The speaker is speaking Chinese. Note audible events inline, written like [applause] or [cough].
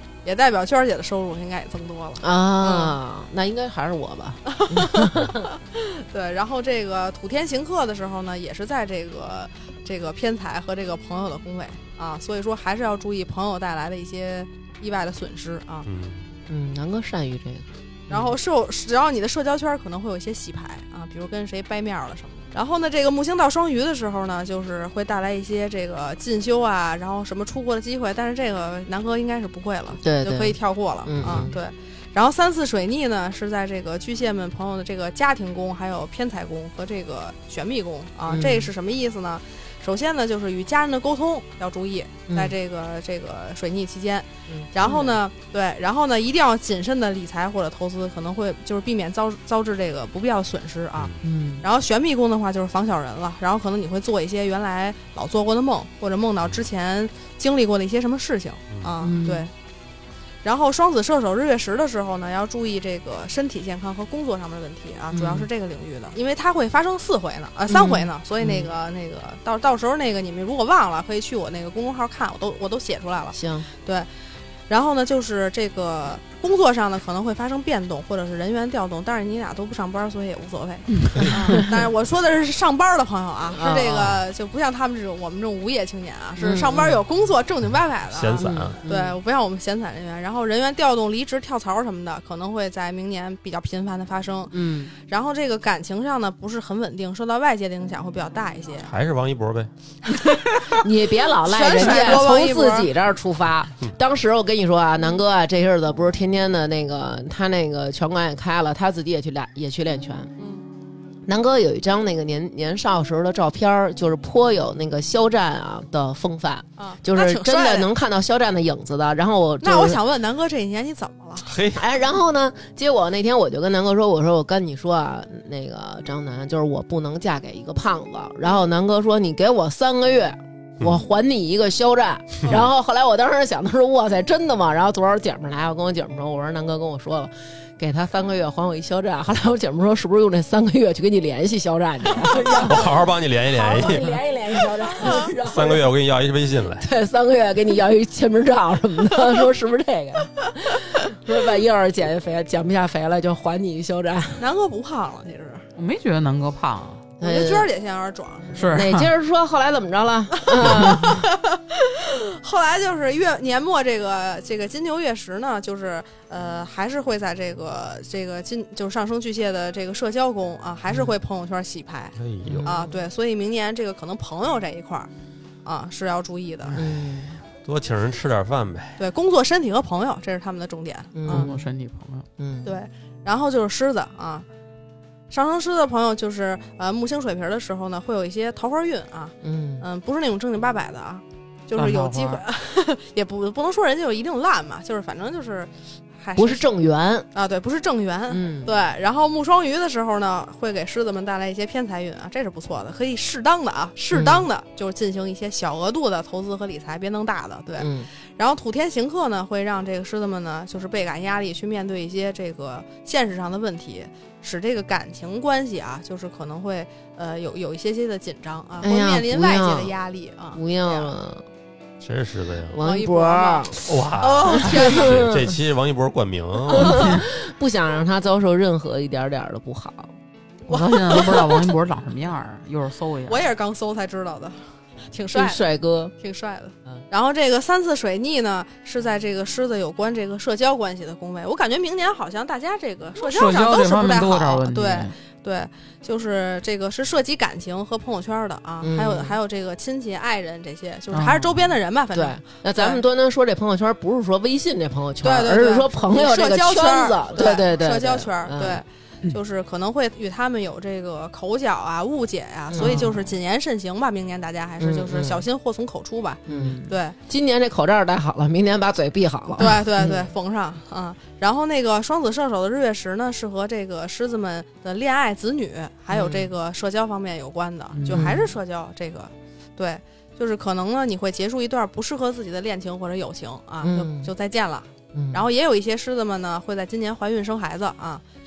也代表娟儿姐的收入应该也增多了。啊，那应该还是我吧？[laughs] 对，然后这个土天行客的时候呢，也是在这个这个偏财和这个朋友的宫位啊，所以说还是要注意朋友带来的一些意外的损失啊。嗯，嗯，南哥善于这个。然后社，只要你的社交圈可能会有一些洗牌啊，比如跟谁掰面儿了什么的。然后呢，这个木星到双鱼的时候呢，就是会带来一些这个进修啊，然后什么出国的机会，但是这个南哥应该是不会了，对对就可以跳过了。啊对。然后三次水逆呢，是在这个巨蟹们朋友的这个家庭宫、还有偏财宫和这个玄秘宫啊，嗯这是什么意思呢？首先呢，就是与家人的沟通要注意，嗯。在这个、这个水逆期间，嗯然后呢，对，然后呢，一定要谨慎的理财或者投资，可能会就是避免遭遭致这个不必要的损失啊。嗯。然后玄秘宫的话就是防小人了，然后可能你会做一些原来老做过的梦，或者梦到之前经历过的一些什么事情。啊，嗯。对。然后双子射手日月食的时候呢，要注意这个身体健康和工作上面的问题啊，主要是这个领域的，因为它会发生四回呢，呃三回呢，所以那个那个到到时候那个你们如果忘了，可以去我那个公众号看，我都我都写出来了。行，然后呢，就是这个工作上呢可能会发生变动，或者是人员调动，但是你俩都不上班，所以也无所谓。啊但是我说的是上班的朋友啊，[laughs] 是这个就不像他们这种我们这种无业青年啊，是上班有工作正经八百的、啊。闲散，嗯对，不像我们闲散人员，然后人员调动、离职、跳槽什么的，可能会在明年比较频繁的发生。嗯，然后这个感情上呢，不是很稳定，受到外界的影响会比较大一些。还是王一博呗。[laughs] [laughs] 你别老赖人家，从自己这儿出发。当时我跟你说啊，南哥啊，这些日子不是天天的那个，他那个拳馆也开了，他自己也去练，也去练拳。嗯南哥有一张那个年年少时候的照片，就是颇有那个肖战啊的风范，啊，就是真的。能看到肖战的影子的。然后我、就是、那我想问南哥，这一年你怎么了？嘿，[laughs] 哎，然后呢？结果那天我就跟南哥说：“我说我跟你说啊，那个张楠，就是我不能嫁给一个胖子。”然后南哥说：“你给我三个月，我还你一个肖战。然后后来我当时想的是：“哇塞，真的吗？”然后昨儿姐们儿来，我跟我姐们儿说：“我说南哥跟我说了。”给他三个月还我一肖战，后来我姐们儿说是不是用这三个月去给你联系肖战去？[laughs] 我好好帮你联系联系。联系联系肖战。[laughs] 三个月我给你要一微信来。对，三个月给你要一签名照什么的，说是不是这个？说万一要是减下肥减不下肥了，就还你一肖战。南哥不胖了，其实我没觉得南哥胖啊，我觉得娟儿姐现在有点壮。是哪接着说后来怎么着了？嗯 [laughs] 后来就是月年末这个这个金牛月食呢，就是呃还是会在这个这个金就是上升巨蟹的这个社交宫啊，还是会朋友圈洗牌、哎呦，啊，对，所以明年这个可能朋友这一块儿啊是要注意的。嗯多请人吃点饭呗。对，工作、身体和朋友，这是他们的重点。嗯工作身体朋友，嗯，对，然后就是狮子啊，上升狮子的朋友就是呃木星水瓶的时候呢，会有一些桃花运啊，嗯。嗯，不是那种正经八百的啊，就是有机会，[laughs] 也不不能说人家有一定烂嘛，就是反正就是还不是正缘。啊，对，不是正缘。嗯，对，然后木双鱼的时候呢，会给狮子们带来一些偏财运啊，这是不错的，可以适当的啊，适当的就是进行一些小额度的投资和理财，别弄大的。对，嗯。然后土天行克呢，会让这个狮子们呢，就是倍感压力，去面对一些这个现实上的问题，使这个感情关系啊，就是可能会呃有有一些些的紧张啊，会面临外界的压力啊。不要了，谁是狮子呀？王一一博哇，哦天哪！这这期王一博冠名，[laughs] 不想让他遭受任何一点点的不好。我到现在都不知道王一博长什么样儿，一会儿搜一下。我也是刚搜才知道的。挺帅，帅哥，挺帅的嗯。然后这个三次水逆呢，是在这个狮子有关这个社交关系的宫位。我感觉明年好像大家这个社交上都是不太好。对对，就是这个是涉及感情和朋友圈的啊，还有嗯还有这个亲戚、爱人这些，就是哦还是周边的人吧，反正对。那咱们端端说这朋友圈，不是说微信这朋友圈，对对对而是说朋友这个社交圈儿子，对对对，社交圈对，就是可能会与他们有这个口角啊、误解啊，所以就是谨言慎行吧。明年大家还是嗯就是嗯小心祸从口出吧。嗯，对，今年这口罩戴好了，明年把嘴闭好了。对对对嗯，缝上啊。然后那个双子射手的日月食呢，是和这个狮子们的恋爱、子女，还有这个社交方面有关的，就还是社交这个，对。就是可能呢，你会结束一段不适合自己的恋情或者友情啊，嗯就就再见了。嗯然后也有一些狮子们呢，会在今年怀孕生孩子啊。